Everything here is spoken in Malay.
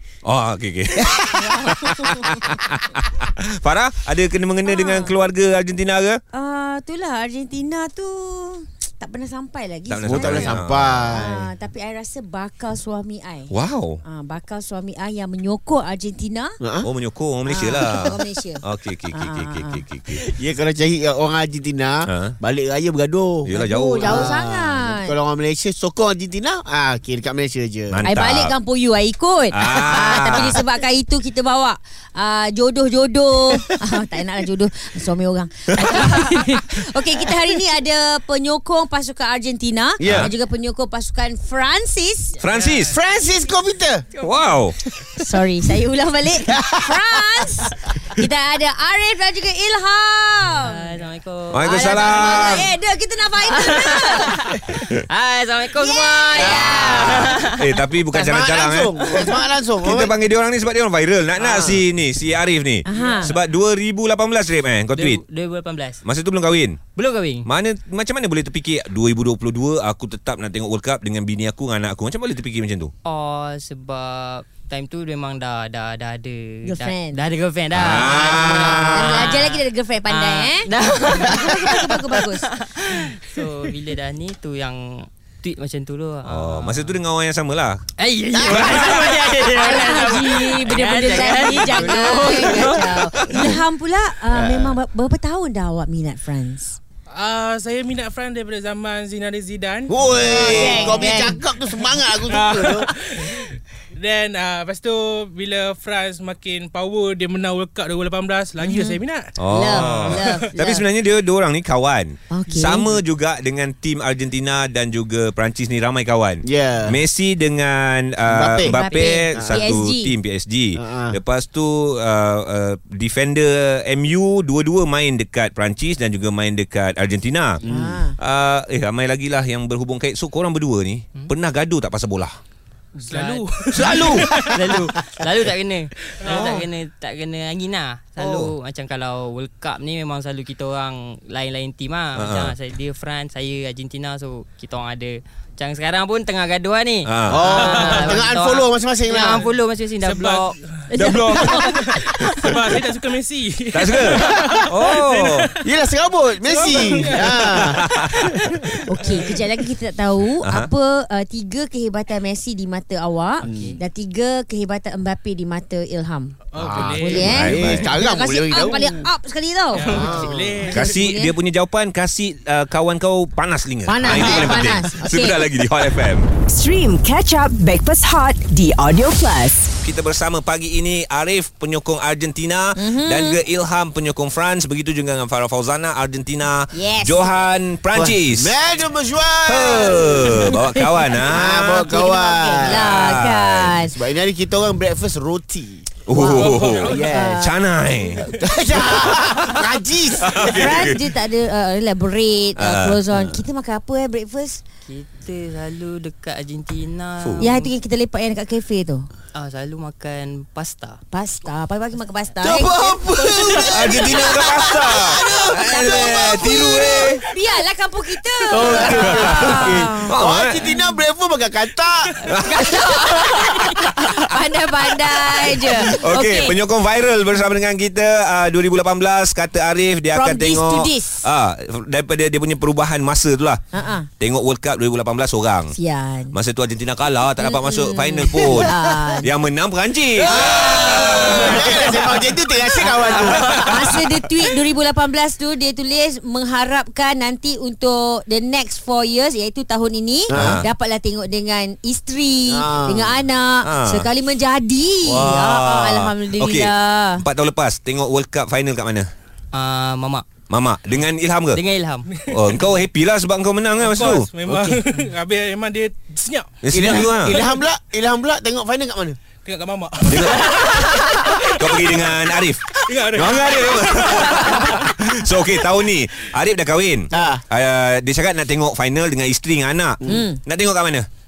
Oh, okey okey. Farah, ada kena mengena dengan keluarga Argentina ke? Ah, uh, itulah Argentina tu tak pernah sampai lagi. Tak pernah Oh, tak boleh Sampai. sampai. Ah, tapi I rasa bakal suami I. Wow. Ah, bakal suami I yang menyokong Argentina. Ha? Oh, menyokong orang Malaysia Ah, lah. orang Malaysia. Okey okey okey okey, okey okey okey. Ya, kalau cari uh, orang Argentina, Ha? balik raya bergaduh. Yelah jauh. Oh, jauh Ah, sangat. Kalau orang Malaysia sokong Argentina, ah okay, dekat Malaysia je. Mantap. I balik kampung you I ikut Ah. ah. Tapi disebabkan itu Kita bawa ah, Jodoh-jodoh ah, Tak enaklah jodoh Suami orang Okey kita hari ni Ada penyokong Pasukan Argentina Ya. Dan juga penyokong Pasukan Francis Francis. Francis Komputer. Wow. Sorry Saya ulang balik France Kita ada Arif Dan juga Ilham Assalamualaikum Waalaikumsalam. Eh dah kita nak viral Hai, Assalamualaikum yeah. semua. Oh, ya. Ah. eh tapi bukan Semangat jarang-jarang eh. langsung. Semangat langsung. Kita panggil dia orang ni sebab dia orang viral. Nak nak si ni, si Arif ni. Ah. Aha. Sebab 2018 Rip eh kau tweet. Du- 2018. Masa tu belum kahwin. Belum kahwin? Mana macam mana boleh terfikir 2022 aku tetap nak tengok World Cup dengan bini aku dengan anak aku. Macam boleh terfikir macam tu? Oh, sebab time tu memang dah dah dah ada Girlfriend. Dah, dah ada girlfriend dah. Dah Ah. belajar lagi Dari girlfriend pandai Ah. eh Bagus bagus bagus So bila dah ni tu yang tweet macam tu Ah. dulu. Ah. Oh, masa tu dengan orang yang sama lah. Eh, ya, ya. Haji, Haji Benda-benda tadi Jangan kacau. Ilham pula Ya. uh, Memang ber- berapa tahun dah awak minat France? Uh, saya minat France daripada zaman Zinari Zidane. Woi, Oh, Geng, kau punya geng. cakap tu semangat aku suka Ah. tu. Then uh, lepas tu bila France makin power dia menang World Cup 2018 lagi Mhm. dah saya minat. Oh. Love, love, Tapi love. sebenarnya dia dua orang ni kawan. Okey. Sama juga dengan tim Argentina dan juga Perancis ni ramai kawan. Yeah. Messi dengan uh, Mbappe. Mbappe, Mbappe. satu PSG. tim PSG. Ah, ah. Lepas tu uh, uh, defender MU dua-dua main dekat Perancis dan juga main dekat Argentina. Hmm. Uh, eh ramai lagi lah yang berhubung kait. So korang berdua ni Hmm? pernah gaduh tak pasal bola? Selalu. Selalu. Lalu Lalu tak kena Lalu tak kena Tak kena angin lah Selalu oh. Macam kalau World Cup ni Memang selalu kita orang Lain-lain team lah Macam Ha-ha. saya, dia France Saya Argentina So kita orang ada Macam sekarang pun Tengah gaduan ni Ah. Oh, Ah, tengah kita unfollow orang- masing-masing Tengah lah. unfollow masing-masing Dah Sebab- block Dah blok. Sebab saya tak suka Messi. tak suka. Oh. Yelah serabut Messi. ha. Okey, kejap lagi kita tak tahu Aha. apa uh, tiga kehebatan Messi di mata awak dan tiga kehebatan Mbappe di mata Ilham. Oh, Ah, Baik, boleh, eh? Eh, baik. Nak sekarang boleh kasih bagi up tahu. paling up sekali tau. Ya. Ah, boleh. Kasih Boleh. dia punya jawapan Kasih uh, kawan kau panas linga Panas, Ah, Itu eh, paling penting panas. Okey. Sebentar lagi di Hot FM Stream Catch Up Backpass Hot di Audio Plus. Kita bersama pagi ini Arif penyokong Argentina Mhm. Dan juga Ilham penyokong France Begitu juga dengan Farah Fauzana Argentina Yes. Johan Perancis Mega Huh, Bawa kawan ha? Ah, bawa kawan. Lah kan. Sebab ini hari kita orang breakfast roti. Oh, Yes. Canai Ya. Rajis. France dia tak ada uh, elaborate Ah. uh, close on. Kita makan apa eh breakfast? Kita selalu Dekat Argentina Fuh. Ya itu yang kita lepak yang dekat kafe tu. ah, Selalu makan pasta Pasta. Pagi-pagi makan pasta. Tak Eh, apa-apa. Argentina bukan pasta Eh, Tiru eh Biarlah kampung kita. Ah. Oh, eh. Argentina breakfast makan katak. Pandai-pandai je. Okey, okay. penyokong viral bersama dengan kita uh, 2018 kata Arif dia From akan this tengok to this. Ha, Ah, daripada dia punya perubahan masa tu lah. Ha-ha. Tengok World Cup 2018 orang. Sian. Masa tu Argentina kalah tak dapat Hmm. masuk final pun. Ah. Yang menang Perancis. Janganlah sebab macam tu terasa kawan tu. Masa dia tweet 2018 tu Dia tulis Mengharapkan nanti untuk The next 4 years Iaitu tahun ini Ah. Dapatlah tengok dengan Isteri Ah. Dengan anak Ah. Sekali menjadi Ha. Wah. ah, Alhamdulillah Okey, 4 tahun lepas tengok World Cup final kat mana? ah, Mamak Mama dengan Ilham ke? Dengan Ilham Oh, kau happy lah sebab kau menang kan Of masa tu. course, memang okay. Habis memang dia senyap Dia senyap tu lah. Ilham pula, Ilham pula tengok final kat mana? Tengok kat mamak Dengan, kau pergi dengan Arif. Dengan Arif. Dengan Arif. so okay tahun ni Arif dah kahwin. Ah. Uh, dia cakap nak tengok final dengan isteri dengan anak. Hmm. Nak tengok kat mana?